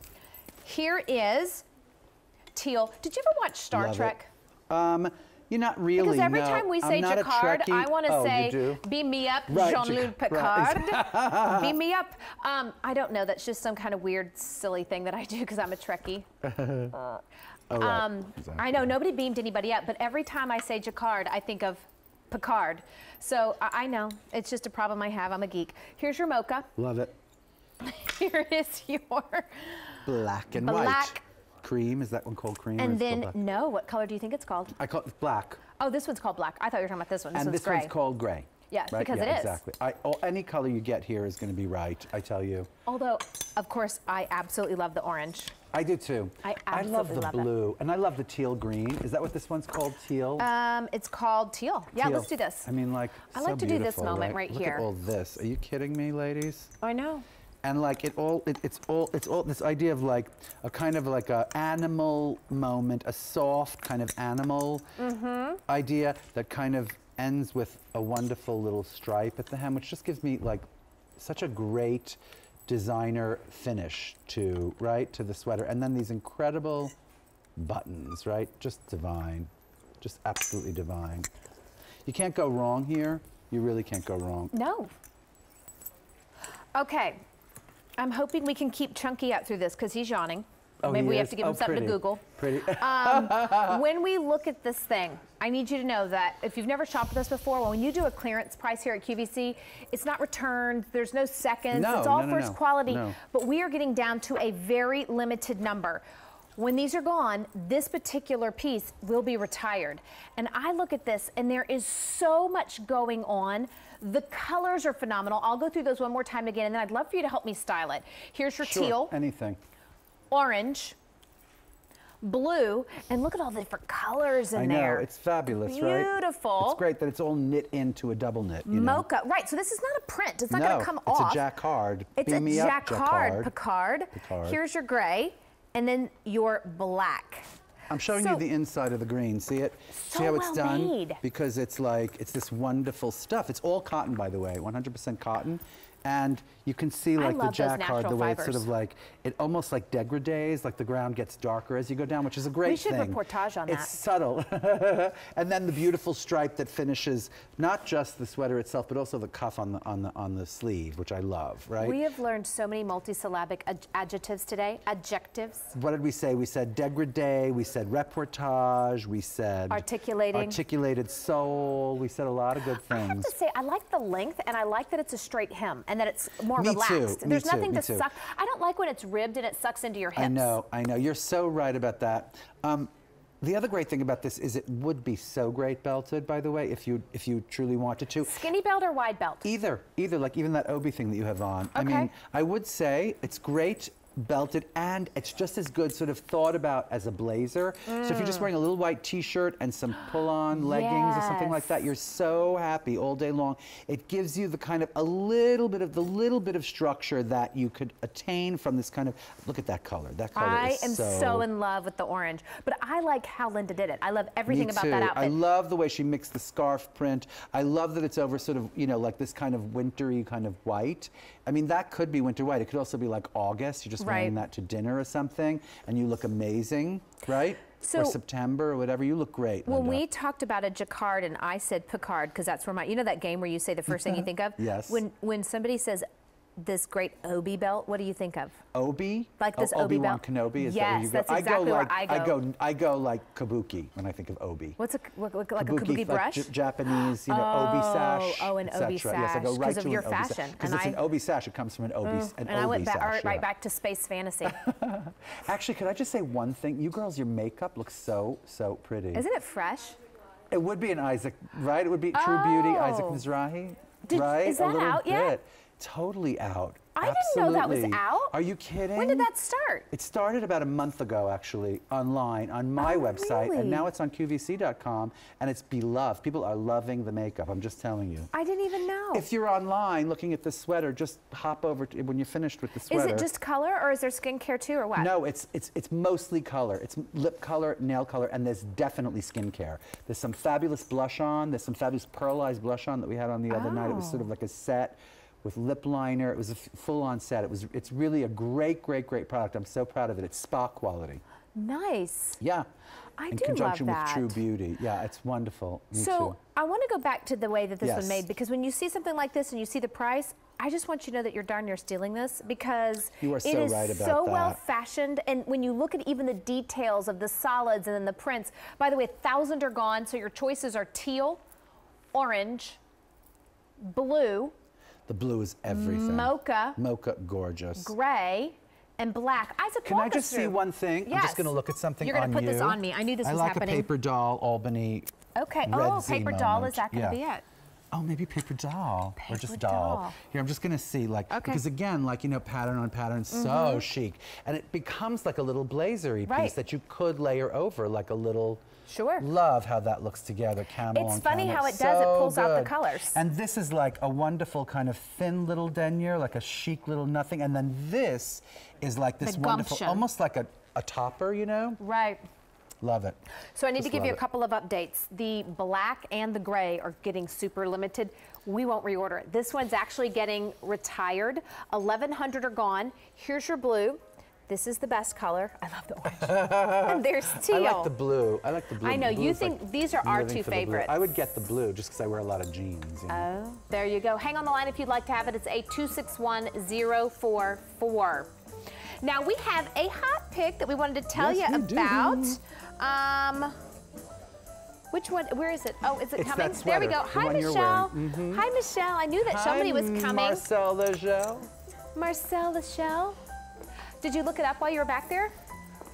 Here is teal. Did you ever watch Star Love it. Trek? Um, you're not really. Because every no. time we say jacquard, I want to Oh, say, do? "Beam me up, Right, Jean-Luc Jac- right. Picard." Beam me up. Um, I don't know. That's just some kind of weird, silly thing that I do because I'm a Trekkie. Oh, right. Um, Exactly. I know nobody beamed anybody up, but every time I say Jacquard, I think of Picard. So I, I know it's just a problem I have. I'm a geek. Here's your mocha. Love it. Here is your, Black and white. Cream is that one called cream? and it then no, what color do you think it's called? I call it black. Oh, this one's called black. I thought you were talking about this one. This and one's this gray. one's called gray. Yes, right? because yeah, it is. Exactly. I, oh, any color you get here is going to be right. I tell you. Although, of course, I absolutely love the orange. I do too. I love the love it. blue, and I love the teal green. Is that what this one's called? Teal. Um, it's called teal. Yeah, Teal. let's do this. I mean, like. I so like to do this moment right Look here. at all this. Are you kidding me, ladies? I know. And like it all it, it's all it's all this idea of like a kind of like a animal moment a soft kind of animal Mm-hmm. idea that kind of ends with a wonderful little stripe at the hem which just gives me like such a great designer finish to right to the sweater and then these incredible buttons right just divine just absolutely divine you can't go wrong here you really can't go wrong No. Okay. I'm hoping we can keep Chunky out through this because he's yawning. Oh, Maybe we have to give him Oh, something pretty. to Google. pretty um, when we look at this thing, I need you to know that if you've never shopped with us before, well, when you do a clearance price here at QVC, it's not returned, there's no seconds, No, it's all no, no, first quality, but we are getting down to a very limited number. When these are gone, this particular piece will be retired. And I look at this and there is so much going on. The colors are phenomenal. I'll go through those one more time again and then I'd love for you to help me style it. Here's your sure teal anything orange, blue, and look at all the different colors in I know there. it's fabulous, right? Beautiful. It's great that it's all knit into a double knit. You know? Mocha, right? So this is not a print. It's not no, going to come it's off. It's a jacquard. It's Beam a me up, jacquard, jacquard. Picard. Picard. Here's your gray, and then your black. I'm showing So- you the inside of the green. See it? So See how it's well done? made. Because it's like it's this wonderful stuff. It's all cotton, by the way, 100% cotton. And you can see like the jacquard, the way it's sort of like it almost like degrades, like the ground gets darker as you go down, which is a great thing. We should thing. reportage on it's that. subtle. and then the beautiful stripe that finishes not just the sweater itself, but also the cuff on the on the on the sleeve, which I love, right? We have learned so many multisyllabic ad- adjectives today, adjectives. what did we say? We said degradé, we said reportage, we said Articulating. articulated soul. We said a lot of good things. I have to say, I like the length, and I like that it's a straight hem, and that it's more Me too, relaxed. me There's too, nothing me to too. suck. I don't like when it's ribbed and it sucks into your hips. I know, I know. You're so right about that. Um, the other great thing about this is it would be so great belted, by the way, if you if you truly wanted to. Skinny belt or wide belt? Either, either, like even that Obi thing that you have on. I Okay. mean, I would say it's great belted and it's just as good sort of thought about as a blazer. So if you're just mm. wearing a little white t-shirt and some pull-on leggings or something like that, you're so happy all day long. It gives you the kind of a little bit of the little bit of structure that you could attain from this kind of look at that color. That color is so. I am so, in love with the orange, but I like how Linda did it. I love everything about that outfit. I love the way she mixed the scarf print. I love that it's over sort of, you know, like this kind of wintry kind of white. I mean, that could be winter white. It could also be like August. You're just wearing Right. that to dinner or something, and you look amazing, right? So- or September or whatever. You look great. when Linda. we talked about a jacquard and I said Picard because that's where my you know that game where you say the first thing you think of. Yes. When when somebody says this great Obi belt, what do you think of? Obi, Like this oh, Obi Obi-Wan belt? Kenobi. Is that where Yes, you go? that's I go where like I I go. go. I go like kabuki when I think of Obi. What's a what, like a kabuki like brush? J- Japanese, you know, obi Oh, sash. oh, an obi Yes, I go right 'cause of to your an obi fashion, Because it's I- an obi sash. It comes from an obi, mm, an and obi I went back, sash. right, yeah. back to space fantasy. Actually, could I just say one thing? You girls, your makeup looks so, so pretty. Isn't it fresh? It would be an Isaac, right? It would be True Beauty, Isaac Oh. Mizrahi, Did- right? is a that little out bit. Totally out. I didn't know that was out. Are you kidding? When did that start? It started about a month ago, actually, online on my Oh, website, really? and now it's on QVC.com, and it's beloved. People are loving the makeup. I'm just telling you. I didn't even know. If you're online looking at the sweater, just hop over to, when you're finished with the sweater. is it just color or is there skincare too or what? No, it's it's it's mostly color. It's lip color, nail color, and there's definitely skincare. There's some fabulous blush on. There's some fabulous pearlized blush on that we had on the other night. It was sort of Oh. like a set with lip liner. It was a full-on set. It was. It's really a great, great, great product. I'm so proud of it. It's spa quality. Nice. Yeah. I In do love that. In conjunction with True. Beauty. Yeah, it's wonderful. Me so too. I want to go back to the way that this was made because when you see something like this and you see the price, I just want you to know that you're darn near stealing this because so is right about so well fashioned. And when you look at even the details of the solids and then the prints, by the way, a thousand are gone, so your choices are teal, orange, blue, The blue is everything. mocha, Mocha, gorgeous. gray, and black. Isaac, Can I just see one thing? I'm just going to look at something You're gonna on put this on me. I knew this I was like happening. a paper doll, Albany. Okay. Oh, paper doll. Is that going to Yeah. be it? Oh, maybe paper doll or just doll. doll. Here, I'm just gonna see like Okay. Mm-hmm. because again, like you know, pattern on pattern, so chic, and it becomes like a little blazery Right. piece that you could layer over like a little. Sure. Love how that looks together, camel It's funny camel. how it does, it So pulls out the colors. And this is like a wonderful kind of thin little denier, like a chic little nothing, and then this is like this The wonderful, gumption. almost like a, a topper, you know? Right. Love it. So I need to give you a love it. couple of updates. The black and the gray are getting super limited. We won't reorder it. This one's actually getting retired. 1,100 are gone. Here's your blue. This is the best color. I love the orange. and there's teal. I like the blue. I like the blue. I know, The you think like these are our two blue. favorites. I would get the blue just because I wear a lot of jeans. You know? Oh, there you go. Hang on the line if you'd like to have it. It's a 261044. Now we have a hot pick that we wanted to tell Yes, you we do. Um, which one? Where is it? Oh, is it It's coming? there we go. Hi, Michelle. Mm-hmm. Hi, Michelle. I knew that somebody was coming. Marcel Legel. Marcel Michelle. Did you look it up while you were back there?